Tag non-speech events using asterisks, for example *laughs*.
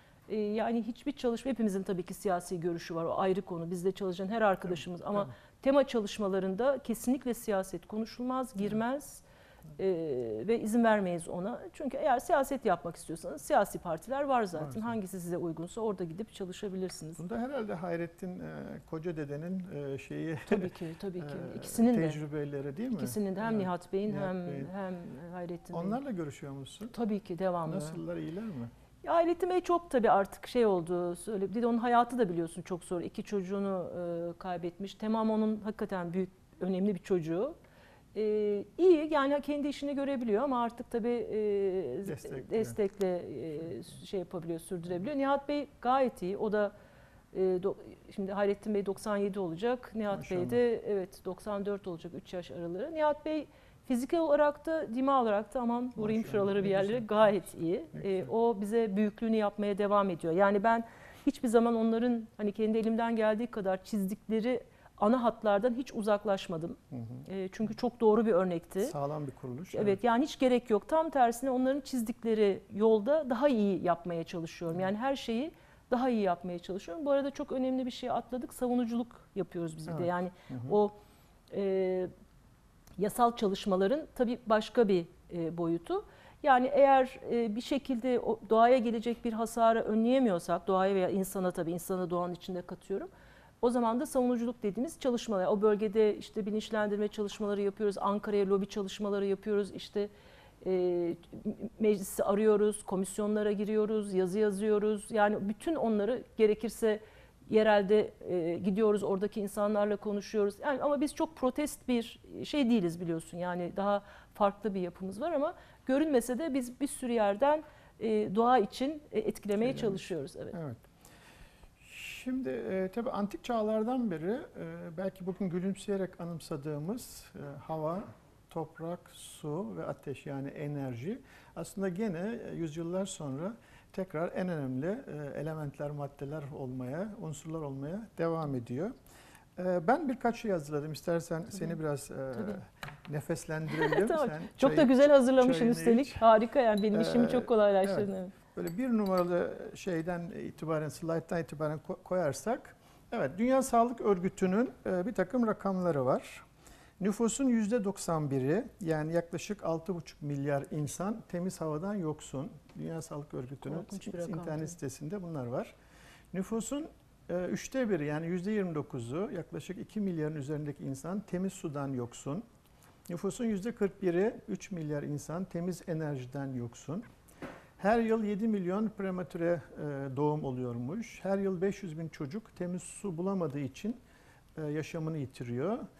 Ee, yani hiçbir çalışma hepimizin tabii ki siyasi görüşü var. O ayrı konu. Bizde çalışan her arkadaşımız ama Tabii. tema çalışmalarında kesinlikle siyaset konuşulmaz, girmez. Ee, ve izin vermeyiz ona. Çünkü eğer siyaset yapmak istiyorsanız siyasi partiler var zaten. zaten. Hangisi size uygunsa orada gidip çalışabilirsiniz. Bunda herhalde Hayrettin e, Koca Dede'nin e, şeyi Tabii ki, tabii *laughs* ki. e, İkisinin de. tecrübeleri değil mi? İkisinin de hem Evet. Nihat Bey'in Nihat hem Bey'in. hem Hayrettin Bey'in. Onlarla görüşüyor musun? Tabii ki devamlı. Nasıllar, iyiler mi? Ya Hayrettin Bey çok tabii artık şey oldu. Söyle, bir de onun hayatı da biliyorsun çok zor. İki çocuğunu e, kaybetmiş. Tamam onun hakikaten büyük, önemli bir çocuğu. E, iyi yani kendi işini görebiliyor ama artık tabii e, Destekli. destekle e, şey yapabiliyor, sürdürebiliyor. Nihat Bey gayet iyi. O da e, do- şimdi Hayrettin Bey 97 olacak. Nihat Maşallah. Bey de evet 94 olacak 3 yaş araları. Nihat Bey fiziksel olarak da dima olarak da aman vurayım Maşallah, şuraları bir yerlere gayet iyi. E, o bize büyüklüğünü yapmaya devam ediyor. Yani ben hiçbir zaman onların hani kendi elimden geldiği kadar çizdikleri ana hatlardan hiç uzaklaşmadım. Hı hı. E, çünkü çok doğru bir örnekti. Sağlam bir kuruluş. Evet yani hiç gerek yok. Tam tersine onların çizdikleri yolda daha iyi yapmaya çalışıyorum. Yani her şeyi daha iyi yapmaya çalışıyorum. Bu arada çok önemli bir şey atladık. Savunuculuk yapıyoruz biz de. Evet. Yani Hı hı. o e, yasal çalışmaların tabii başka bir e, boyutu. Yani eğer e, bir şekilde doğaya gelecek bir hasarı önleyemiyorsak, doğaya veya insana tabii insanı doğanın içinde katıyorum. O zaman da savunuculuk dediğimiz çalışmalar. O bölgede işte bilinçlendirme çalışmaları yapıyoruz. Ankara'ya lobi çalışmaları yapıyoruz. İşte e, meclisi arıyoruz, komisyonlara giriyoruz, yazı yazıyoruz. Yani bütün onları gerekirse yerelde e, gidiyoruz, oradaki insanlarla konuşuyoruz. Yani ama biz çok protest bir şey değiliz biliyorsun. Yani daha farklı bir yapımız var ama görünmese de biz bir sürü yerden e, doğa için e, etkilemeye Etkilemek. çalışıyoruz. Evet. Evet. Şimdi e, tabii antik çağlardan beri e, belki bugün gülümseyerek anımsadığımız e, hava, toprak, su ve ateş yani enerji aslında gene e, yüzyıllar sonra tekrar en önemli e, elementler, maddeler olmaya, unsurlar olmaya devam ediyor. E, ben birkaç şey hazırladım. İstersen seni biraz e, Tabii. nefeslendirelim. *laughs* Tamam. Sen Çok da çayı- güzel hazırlamışsın üstelik. iç. Harika yani benim işimi Ee, çok kolaylaştırdın. evet. Böyle bir numaralı şeyden itibaren, slayttan itibaren ko- koyarsak, evet Dünya Sağlık Örgütü'nün e, bir takım rakamları var. Nüfusun %91'i yani yaklaşık 6,5 milyar insan temiz havadan yoksun. Dünya Sağlık Örgütü'nün internet sitesinde bunlar var. Nüfusun e, üçte biri yani %29'u yaklaşık 2 milyarın üzerindeki insan temiz sudan yoksun. Nüfusun %41'i 3 milyar insan temiz enerjiden yoksun. Her yıl 7 milyon prematüre e, doğum oluyormuş. Her yıl 500 bin çocuk temiz su bulamadığı için e, yaşamını yitiriyor.